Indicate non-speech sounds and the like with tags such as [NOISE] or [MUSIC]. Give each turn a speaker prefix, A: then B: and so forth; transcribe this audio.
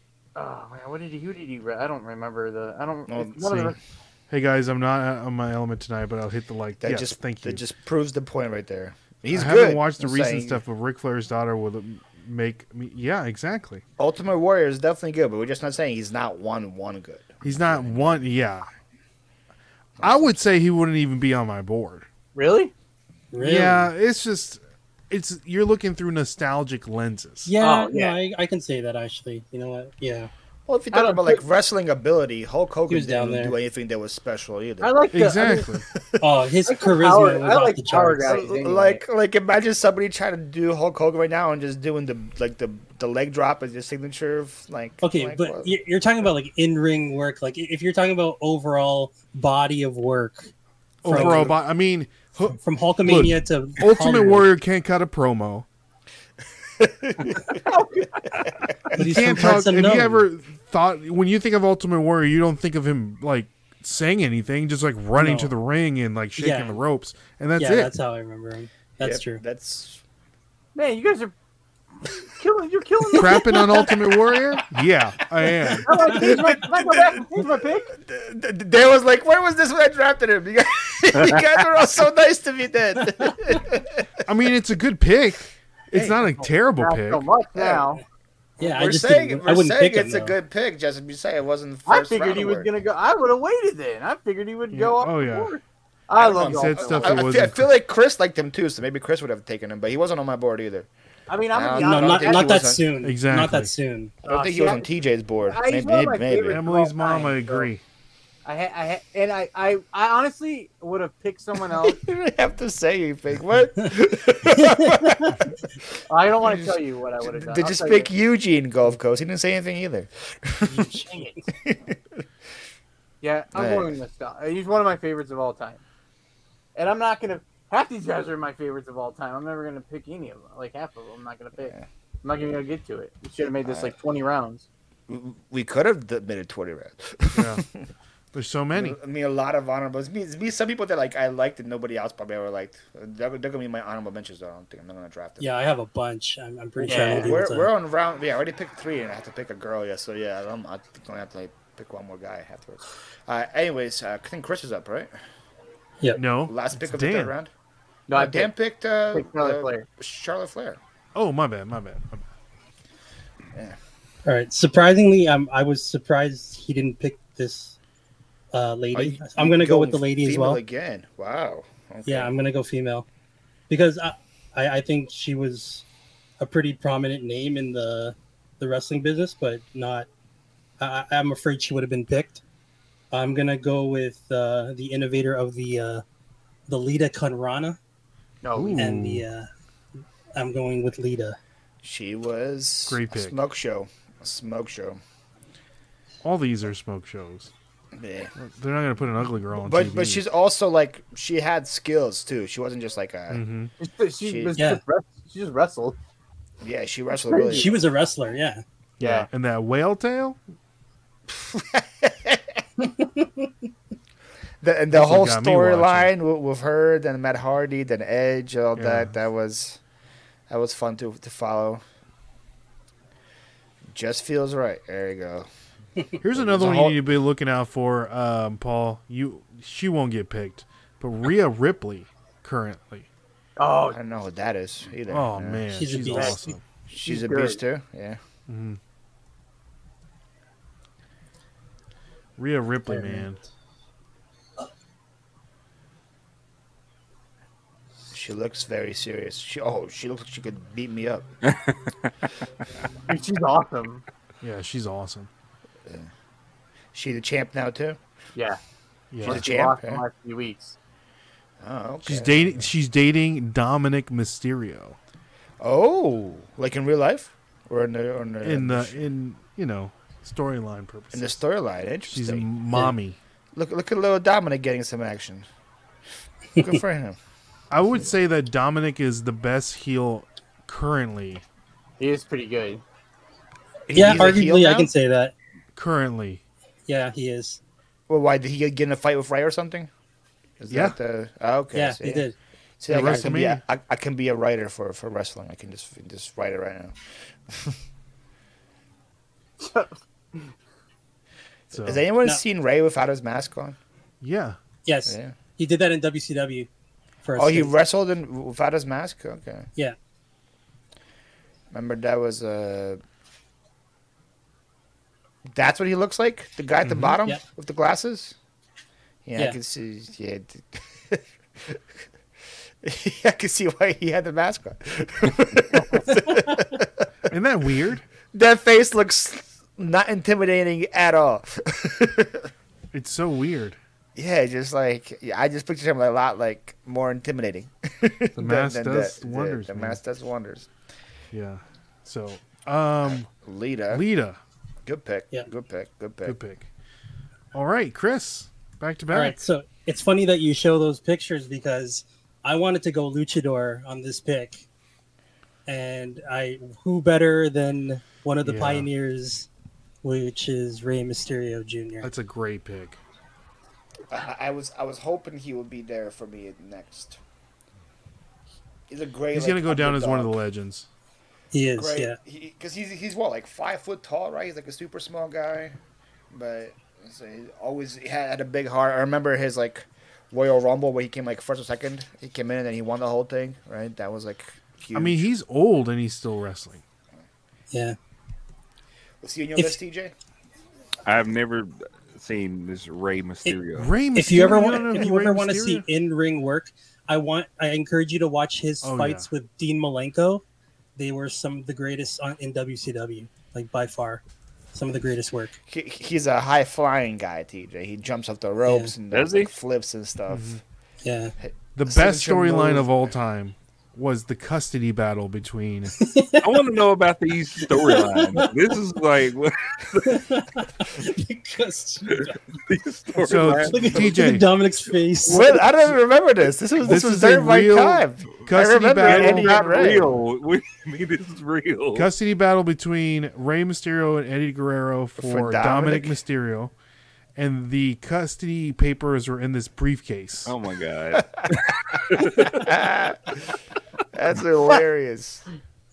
A: Oh man, what did he? Who did he? Re- I don't remember the. I don't.
B: Well,
A: it's one of the,
C: Hey guys, I'm not uh, on my element tonight, but I'll hit the like.
B: That
C: yes,
B: just
C: thank you.
B: That just proves the point right there. He's
C: I
B: good.
C: haven't watched the
B: I'm
C: recent
B: saying
C: stuff, but Ric Flair's daughter will make me. Yeah, exactly.
B: Ultimate Warrior is definitely good, but we're just not saying he's not one one good.
C: He's not one. Yeah, I would say he wouldn't even be on my board.
A: really?
D: Really?
C: Yeah, it's just it's you're looking through nostalgic lenses.
D: Yeah,
A: Oh, yeah.
D: no, I, I can say that actually. You know what? Yeah,
B: Well, if you
A: I
B: talk
A: don't-
B: about like wrestling ability, Hulk Hogan
D: He was
B: didn't
D: down there.
B: do anything that was special either.
A: I like
C: [LAUGHS]
A: the,
C: Exactly.
D: Oh, his
A: Like the
D: charisma
A: power-
D: was
A: I
D: off
A: like
D: the
A: power
D: charts.
A: guys.
B: L-
A: anyway.
B: Like, like imagine somebody trying to do Hulk Hogan right now and just doing the like the the leg drop as your signature. f- Like,
D: Okay,
B: like,
D: but
B: what?
D: you're, you're talking about like in-ring work. Like if you're talking about overall body of work, from,
C: Overall, bo- I mean, Hu-
D: from Hulkamania to
C: Ultimate
D: Hollywood,
C: Warrior can't cut a promo.
D: but he's
C: Can't talk.
D: from parts
C: Have you
D: unknown.
C: ever thought when you think of Ultimate Warrior, you don't think of him like saying anything, just like running
D: No.
C: to the ring and like shaking
D: Yeah.
C: the ropes, and that's
D: yeah,
C: it.
D: that's how I remember him. That's
B: Yep,
D: true.
B: That's
A: man, you guys are killing. You're killing.
C: [LAUGHS]
A: me.
C: Crapping on
D: [LAUGHS]
C: Ultimate Warrior? Yeah, I am.
A: I like change my, can I go back and change my pick?
B: th- th- there was like, where was this when I drafted him? [LAUGHS] You guys, you guys were all so nice to me then.
C: I mean, it's a good pick. It's
B: Hey,
C: not a terrible
A: Not
C: pick.
A: so much now.
D: Yeah, [LAUGHS] I
B: [LAUGHS] we're
D: just
B: saying,
D: didn't,
B: we're
D: I wouldn't
B: saying
D: pick him.
B: it's
D: though.
B: a good pick, Justin. You say it wasn't
A: I
B: first.
A: figured
B: round
A: he was
B: award.
A: gonna go. I would have waited then. I figured he would go
C: Yeah.
A: off.
C: Oh,
A: the
C: yeah.
A: board. I love
B: He
C: said
A: Dolph.
C: stuff
B: I, I,
C: It
B: feel, I
C: wasn't-
B: feel like Chris liked him too, so maybe Chris would have taken him, but he wasn't on my board either.
A: I mean, I'm
B: I
A: gonna be
B: don't
D: No,
A: honest.
B: know.
D: not
B: think
D: not
B: he
D: that
B: was a-
D: soon.
C: Exactly.
D: Not that soon.
B: I don't
A: Uh,
B: think he
A: see,
B: was
A: I-
B: on TJ's board.
A: I- he's
B: Maybe,
A: one of my
B: maybe.
A: favorites.
C: Emily's
A: Oh,
C: mom, I
A: fine.
C: agree.
A: I, ha- I ha- and I, I, I honestly would have picked someone else.
B: [LAUGHS] You didn't have to say anything. What? [LAUGHS]
D: [LAUGHS]
A: I don't want to tell you what I would have done.
B: They
A: I'll
B: just
A: tell
B: pick
A: you.
B: Eugene Gulf Coast. He didn't say anything either.
A: Dang it. [LAUGHS] Yeah, I'm
B: Hey.
A: going with Stout. He's one of my favorites of all time, and I'm not gonna. Half these guys are my favorites of all time. I'm never gonna pick any of them. Like half of them, I'm not gonna pick. I'm not gonna get to it. We should have made this like 20 rounds.
B: [LAUGHS] We could have admitted 20 rounds.
C: Yeah. There's so many.
B: I mean, a lot of honorables. Me, me, some people that like I liked and nobody else probably ever liked. They're, they're gonna be my honorable mentions. Though. I don't think I'm not gonna draft them.
D: Yeah, I have a bunch. I'm, I'm pretty sure. I
B: Yeah,
D: won't be
B: we're,
D: able to-
B: we're on round. Yeah, I already picked three, and I have to pick a girl. Yeah, so yeah, I'm, I'm gonna have to like, pick one more guy afterwards. Uh, anyways, uh, I think Chris is up, right?
C: No.
B: Last pick
C: it's
B: of the
C: Dan.
B: third round.
A: No, I
B: Uh, Dan
A: picked,
B: picked, uh,
A: picked Charlotte
B: uh,
A: Flair.
B: Charlotte Flair.
C: Oh, my bad. My bad. my bad.
D: All right. Surprisingly, um, I was surprised he didn't pick this uh,
B: Are
D: lady.
B: you-
D: I'm gonna go
B: going
D: with the lady as
B: female
D: well.
B: Again, wow. Okay.
D: Yeah, I'm gonna go female because I, I, I think she was a pretty prominent name in the the wrestling business, but not. I, I- I'm afraid she would have been picked. I'm gonna go with uh, the innovator of the uh, the Lita Conrana
A: No, we-
C: Ooh.
D: and the.
B: Hmm.
D: Uh, I'm going with Lita.
B: She was
C: Great
B: a
C: pick.
B: smoke show. A smoke show.
C: All these are smoke shows.
B: Yeah.
C: They're not gonna put an ugly girl on
B: But
C: TV.
B: but she's also like she had skills too. She wasn't just like a
C: Mhm.
A: she, she,
B: She-
A: was
D: Yeah.
A: just wrest- she just wrestled.
B: yeah. She wrestled really.
D: She was a wrestler, yeah.
A: Yeah.
C: And that whale tail.
B: The, and the
C: That's what
B: whole
C: got me watching.
B: storyline with, with her, then Matt Hardy, then Edge, all
C: Yeah.
B: that that was that was fun to to follow. Just feels right. There you go.
C: Here's another
B: a
C: one you
B: whole-
C: need to be looking out for, um, Paul. You she won't get picked, but Rhea Ripley currently.
A: Oh,
B: I don't know what that is either.
C: Oh
B: Yeah.
C: man, she's,
D: She's a beast.
C: awesome. Mm-hmm.
B: she's,
A: She's
B: a
A: great.
B: beast too. Yeah,
C: Rhea Ripley, man.
B: she looks very serious. She oh she looks like she could beat me up.
A: dude, she's awesome.
C: Yeah, she's awesome.
B: She the champ now too.
A: Yeah,
C: Yeah,
B: She's a
A: she
B: champ,
A: lost in
B: yeah.
A: the last few weeks.
B: Oh, okay.
C: she's dating. She's dating Dominic Mysterio
B: Oh, like in real life or in the or in the
C: in the in you know storyline purposes.
B: in the storyline.
C: she's a
B: Interesting.
C: mommy.
B: Look look at little Dominic getting some action. Good for him.
C: I would say that Dominic is the best heel currently.
A: He is pretty good.
B: He-
D: [LAUGHS] Yeah,
B: he's a heel
D: arguably, I
B: now?
D: can say that.
C: Currently,
D: Yeah, he is.
B: Well, why did he get in a fight with Ray or something? Is
C: Yeah.
B: that the oh, okay?
D: yeah,
B: see?
D: he did.
B: See,
C: Yeah,
B: like, I, can be
C: WrestleMania.
B: a, I, I can be a writer for, for wrestling. I can just just write it right now.
C: So,
B: Has anyone
D: No.
B: seen Ray without his mask on?
C: yeah.
D: Yes,
B: Yeah.
D: he did that in WCW. For a
B: Oh, he
D: stint.
B: wrestled in, without his mask. Okay.
D: Yeah.
B: Remember that was Uh... That's what he looks like. The guy at the bottom
D: Yep.
B: with the glasses. Yeah, I
D: Mm-hmm. Yeah.
B: can see. Yeah. [LAUGHS] I can see why he had the mask
D: [LAUGHS]
B: on.
C: Isn't that weird?
B: [LAUGHS]
C: [LAUGHS]
B: that face looks not intimidating at all. [LAUGHS]
C: It's so weird.
B: yeah, just like yeah, I just pictured him a lot like more intimidating. [LAUGHS]
C: The mask does wonders.
B: The,
C: man.
B: mask does wonders.
C: Yeah. So, um,
B: Lita,
C: Lita,
B: good pick.
D: Yeah.
B: Good pick. Good pick.
C: good pick. All right, Chris, back to back.
D: All right, so it's funny that you show those pictures because I wanted to go luchador on this pick, and I who better than one of the
C: Yeah.
D: pioneers, which is Rey Mysterio Jr.
C: That's a great pick.
B: I, I was I was hoping he would be there for me next. He's a great.
C: He's
B: like,
C: gonna go down as one of the
B: underdog.
C: legends.
D: He is,
B: Great.
D: yeah,
B: Because he's he's what like five foot tall, right? He's like a super small guy, but so he always had, had a big heart. I remember his like Royal Rumble where he came like first or second. He came in and then he won the whole thing, right? That was like. Huge.
C: I mean, he's old and he's still wrestling.
D: yeah.
B: was he on your
D: if-
B: list, TJ?
E: I've never seen this Ray Mysterio.
C: Ray
D: if you ever
C: Mysterio? I don't
D: want,
C: know
D: if
C: who
D: you
C: Rey
D: ever want to
C: Mysterio-
D: see in ring work, I want, I encourage you to watch his
C: Oh,
D: fights with Dean Malenko. They were some of the greatest on, in WCW, like by far, some of the greatest work.
B: He, he's a high flying guy, TJ. He jumps off the ropes and does
E: Does he?
B: like, flips and stuff.
C: Mm-hmm.
D: Yeah,
C: the
B: signature
C: best storyline
B: move.
C: of all time was the custody battle
B: [LAUGHS]
C: between
E: I want to know about these storylines. this is like what
D: because
E: these
B: [LAUGHS]
C: so
E: storylines.
D: look at, look
C: TJ
D: at Dominic's face.
B: Well, I don't even remember this. This was this,
C: This
B: was
C: is a
B: during my
C: real [LAUGHS]
B: time. I
C: custody
B: remember
C: battle.
E: It's
B: Eddie
E: not
B: and Ray.
E: real. What do you mean this is
B: [LAUGHS]
E: real?
C: custody battle between Rey Mysterio and Eddie Guerrero for, Dominic?
B: Dominic?
C: Mysterio, and the custody papers were in this briefcase.
E: Oh my god!
B: That's hilarious.